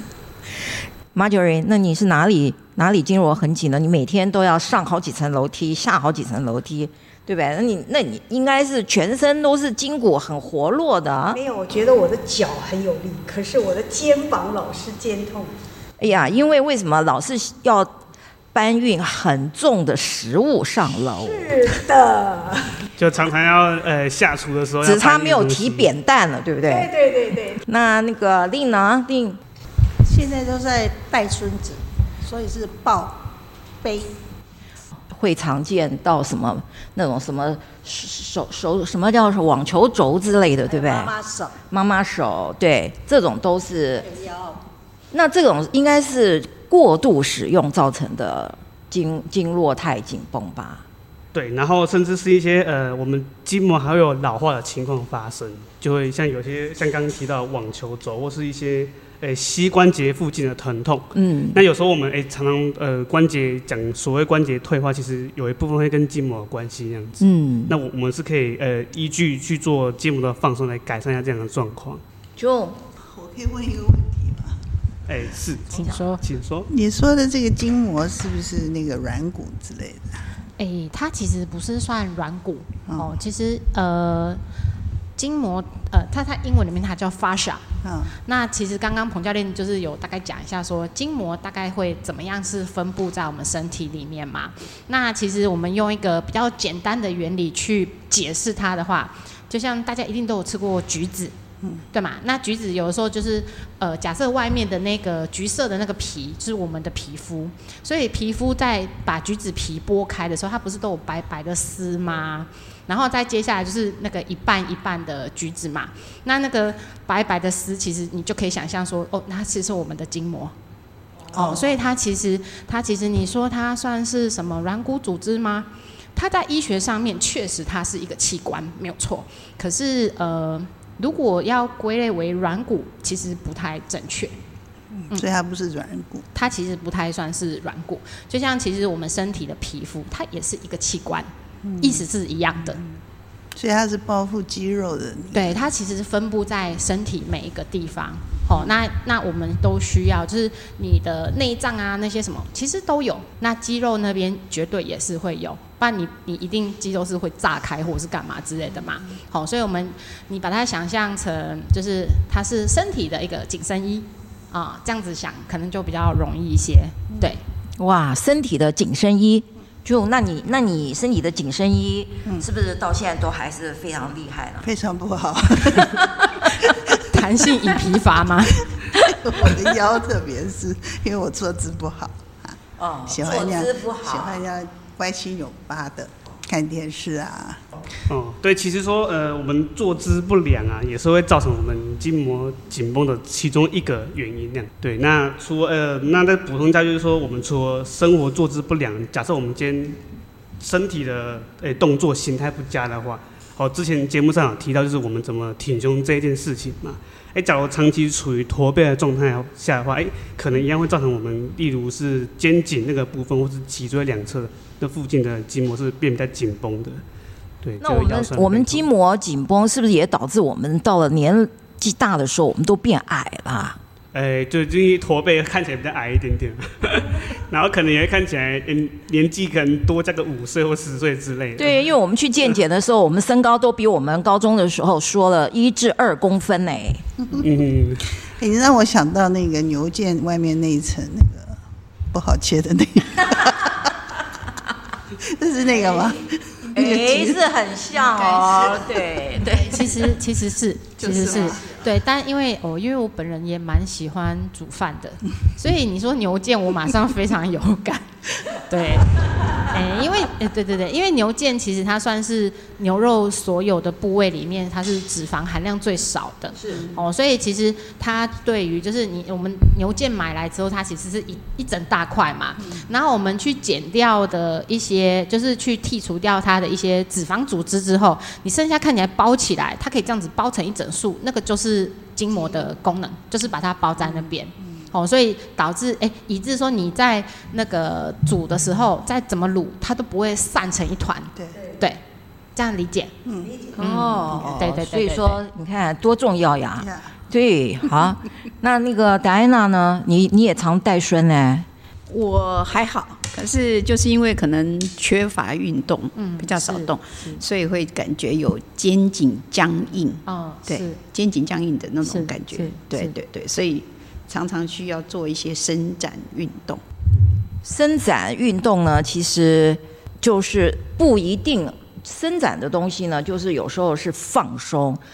Marjorie，那你是哪里哪里经络很紧呢？你每天都要上好几层楼梯，下好几层楼梯，对吧？那你那你应该是全身都是筋骨很活络的啊。没有，我觉得我的脚很有力，可是我的肩膀老是肩痛。哎呀，因为为什么老是要搬运很重的食物上楼？是的，就常常要呃下厨的时候要只是搬运东西，他没有提扁担了，对不对对？对对对，那那个令呢？令现在都在带孙子，所以是抱背。会常见到什么那种什么手手手什么叫网球肘之类的，对不对？还有妈妈手妈妈手，对，这种都是。有那这种应该是过度使用造成的经经络太紧绷吧？对，然后甚至是一些呃，我们筋膜还会有老化的情况发生，就会像有些像刚刚提到的网球肘或是一些呃膝关节附近的疼痛。嗯，那有时候我们诶、常常呃关节讲所谓关节退化，其实有一部分会跟筋膜有关系这样子。嗯，那我我们是可以呃依据去做筋膜的放松来改善一下这样的状况。就我可以问一个问题吗？哎、是，请说。请说。你说的这个筋膜是不是那个软骨之类的？诶，哎它其实不是算软骨嗯哦，其实呃，筋膜呃，它它英文里面它叫 fascia。嗯，那其实刚刚彭教练就是有大概讲一下说筋膜大概会怎么样是分布在我们身体里面嘛。那其实我们用一个比较简单的原理去解释它的话，就像大家一定都有吃过橘子，嗯对嘛？那橘子有的时候就是呃，假设外面的那个橘色的那个皮就是我们的皮肤，所以皮肤在把橘子皮剥开的时候，它不是都有白白的丝吗？然后再接下来就是那个一半一半的橘子嘛，那那个白白的丝，其实你就可以想象说，哦，那其实是我们的筋膜。哦，所以它其实它其实你说它算是什么软骨组织吗？它在医学上面确实它是一个器官，没有错。可是呃，如果要归类为软骨，其实不太正确。所以它不是软骨。它其实不太算是软骨，就像其实我们身体的皮肤，它也是一个器官，意思是一样的。嗯所以它是包覆肌肉的，对，它其实是分布在身体每一个地方。哦，那那我们都需要，就是你的内脏啊那些什么，其实都有。那肌肉那边绝对也是会有，不然你你一定肌肉是会炸开或是干嘛之类的嘛。好、所以我们你把它想象成就是它是身体的一个紧身衣啊、这样子想可能就比较容易一些。对，哇，身体的紧身衣，就那你那你身体的紧身衣、是不是到现在都还是非常厉害呢？嗯非常不好。弹性已疲乏吗？我的腰特别是因为我坐姿不好，哦，喜欢坐这样姿不喜好欢，这样歪七扭八的看电视啊。哦，对，其实说呃，我们坐姿不良啊，也是会造成我们筋膜紧绷的其中一个原因那样。对，那除呃，那再补充一下，就是说我们除了生活坐姿不良，假设我们今天身体的诶、动作形态不佳的话，哦，之前节目上有提到就是我们怎么挺胸这一件事情嘛。诶，假如长期处于驼背的状态下的话，诶，可能一样会造成我们，例如是肩颈那个部分，或是脊椎两侧那附近的筋膜是变比较紧绷的。对，那就我腰们酸我们背痛筋膜紧绷，是不是也导致我们到了年纪大的时候，我们都变矮啦？哎，就因为驼背看起来比较矮一点 点，然后可能也会看起来嗯年纪可能多加个五岁或十岁之类的。对，因为我们去健检的时候，我们身高都比我们高中的时候说了一至二公分呢、嗯，诶哎你让我想到那个牛腱外面那一层那个不好切的那个， 这是那个吗？哎、是很像哦，对对。其实其实 是，就其是实嘛是对，但因为哦，因为我本人也蛮喜欢煮饭的，所以你说牛腱，我马上非常有感。对，哎、因为哎、对对对，因为牛腱其实它算是牛肉所有的部位里面，它是脂肪含量最少的。是哦，所以其实它对于就是你我们牛腱买来之后，它其实是一一整大块嘛，然后我们去减掉的一些，就是去剔除掉它的一些脂肪组织之后，你剩下看起来包起来，它可以这样子包成一整束，那个就是筋膜的功能，就是把它包在那边。哦，所以导致哎，以致说你在那个煮的时候，再怎么卤，它都不会散成一团。对对，这样理解。哦对对对对嗯所以说你看多重要呀！哎呀对，好，那那个戴安娜呢？你你也常带孙哎，我还好，可是就是因为可能缺乏运动，嗯，比较少动，所以会感觉有肩颈僵硬，哦，对是，肩颈僵硬的那是种感是觉，对是对对，所以常常需要做一些伸展运动。伸展运动呢，其实就是不一定伸展的东西呢，就是有时候是放松，